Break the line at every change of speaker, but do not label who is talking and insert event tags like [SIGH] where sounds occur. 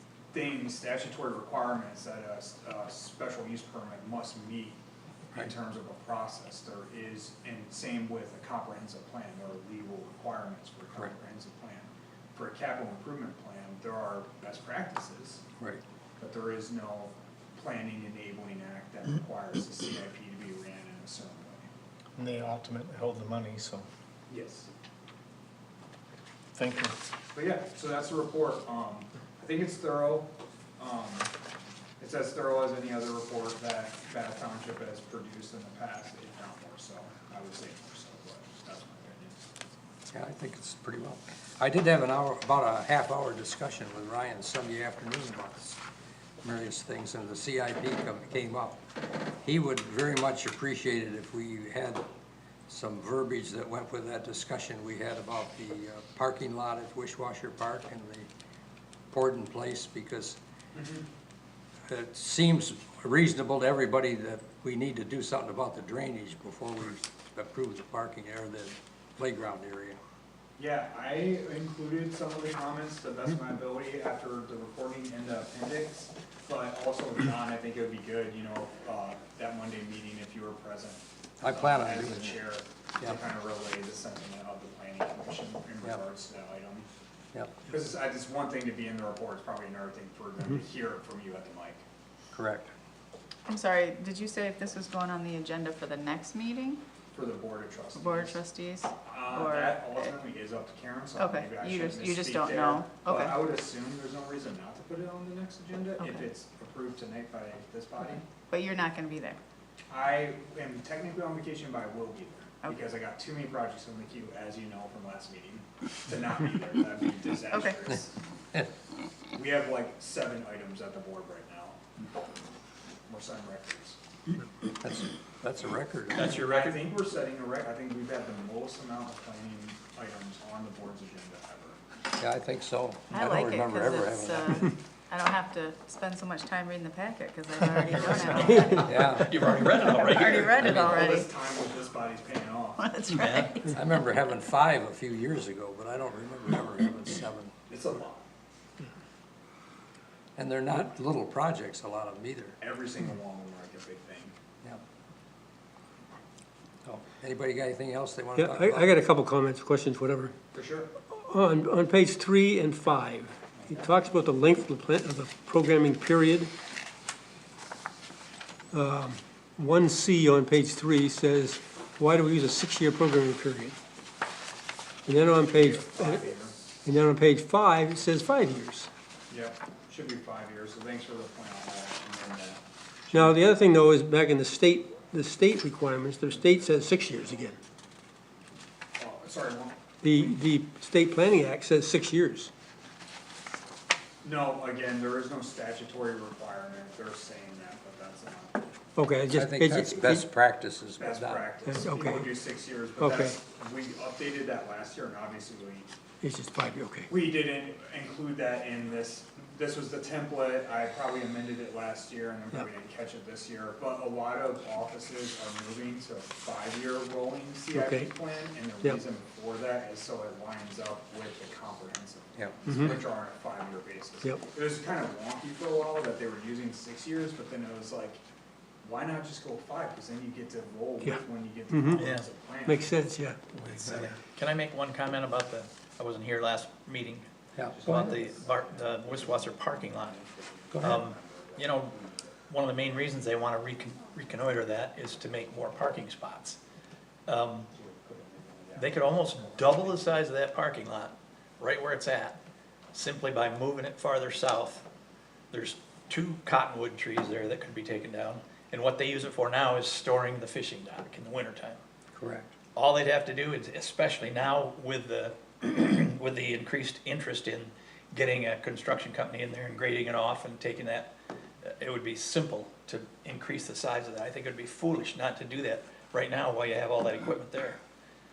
things, statutory requirements that a, s- a special use permit must meet in
Right.
terms of a process, there is, and same with a comprehensive plan, there are legal requirements for a
Right.
comprehensive plan. For a capital improvement plan, there are best practices,
Right,
but there is no planning enabling act that requires the CIP to be ran in a certain way.
And they ultimately hold the money, so,
Yes.
thank you.
But yeah, so that's the report, um, I think it's thorough, um, it's as thorough as any other report that Bath Township has produced in the past, if not more so, I would say more so, but that's my opinion.
yeah, I think it's pretty well. I did have an hour, about a half hour discussion with Ryan Sunday afternoon about this, various things, and the CIP come- came up. He would very much appreciate it if we had some verbiage that went with that discussion we had about the uh, parking lot at Wishwasher Park and the Porden Place, because it seems reasonable to everybody that we need to do something about the drainage before we approve the parking or the playground area.
Yeah, I included some of the comments to the best of my ability after the recording in the appendix, but also, John, I think it would be good, you know, uh, that Monday meeting, if you were present.
I plan on
uh, As
doing
the
that.
chair, to
Yeah.
kind of relay the sentiment of the planning commission in
Yeah.
regards to that item.
Yep,
Because it's, it's one thing to be in the report, it's probably another thing for
Mm-hmm.
them to hear it from you at the mic.
correct.
I'm sorry, did you say if this was going on the agenda for the next meeting,
For the board of trustees.
board of trustees?
Uh,
or-
that ultimately is up to Karen, so
Okay,
maybe I
you
shouldn't
just- you just
misspeak
don't
there,
know.
But
Okay.
I would assume there's no reason not to put it on the next agenda if
Okay.
it's approved tonight by this body.
But you're not gonna be there.
I am technically on vacation, but I will be there,
Okay.
because I got too many projects in the queue, as you know from last meeting, to not be there, that'd
[LAUGHS]
be disastrous. We have like seven items at the board right now. We're setting records.
That's, that's a record.
That's your record? I think we're setting a rec, I think we've had the most amount of planning items on the board's agenda ever.
Yeah, I think so.
I
don't
like it
remember ever
because it's,
having
uh, I don't have to spend so much time reading the packet because
[LAUGHS]
I've already done it.
that. Yeah,
You've already read it
I've
already.
already read it
All
already.
this time with this body's paying off.
That's right.
I remember having five a few years ago, but I don't remember ever having seven.
It's a lot,
And they're not little projects, a lot of them either.
every single one of them are like a big thing.
Yep. So, anybody got anything else they want to
Yeah,
talk about?
I, I got a couple comments, questions, whatever.
For sure.
On, on page three and five, he talks about the length of the plan, of the programming period. Um, One C on page three says, why do we use a six-year programming period? And then on page,
Five years.
and then on page five, it says five years.
Yep, should be five years, so thanks for the point on that. And then, uh,
Now, the other thing though is back in the state, the state requirements, the state says six years again.
oh, Sorry, one,
The, the State Planning Act says six years.
no, again, there is no statutory requirement, they're saying that, but that's not
Okay, I just.
I think
it's-
that's best practices. but
best
not-
practice.
Yeah,
People
okay.
do six years, but
Okay.
that's, we updated that last year, and obviously we
It's just five, year, okay.
We didn't include that in this, this was the template, I probably amended it last year and then probably didn't catch it this year, but a lot of offices are moving to a five-year rolling
Okay.
CIP plan, and the
Yep.
reason for that is so it lines up with the comprehensive.
Yep.
plans, Which are on a five-year basis.
Mm-hmm. Yep.
It was kind of wonky for a while that they were using six years, but then it was like, why not just go five, because then you get to roll with
Yeah. Mm-hmm.
when you get to the comprehensive plan.
Makes sense, yeah.
Can I make one comment about the, I wasn't here last meeting,
Yeah.
about the, bar- the Wiswasser parking lot.
Go ahead.
Um, You know, one of the main reasons they want to reconnoiter that is to make more parking spots. Um, They could almost double the size of that parking lot, right where it's at, simply by moving it farther south. There's two cottonwood trees there that could be taken down, and what they use it for now is storing the fishing dock in the wintertime.
Correct.
All they'd have to do is, especially now with the, [CLEARS THROAT] with the increased interest in getting a construction company in there and grading it off and taking that, uh, it would be simple to increase the size of that. I think it would be foolish not to do that right now while you have all that equipment there.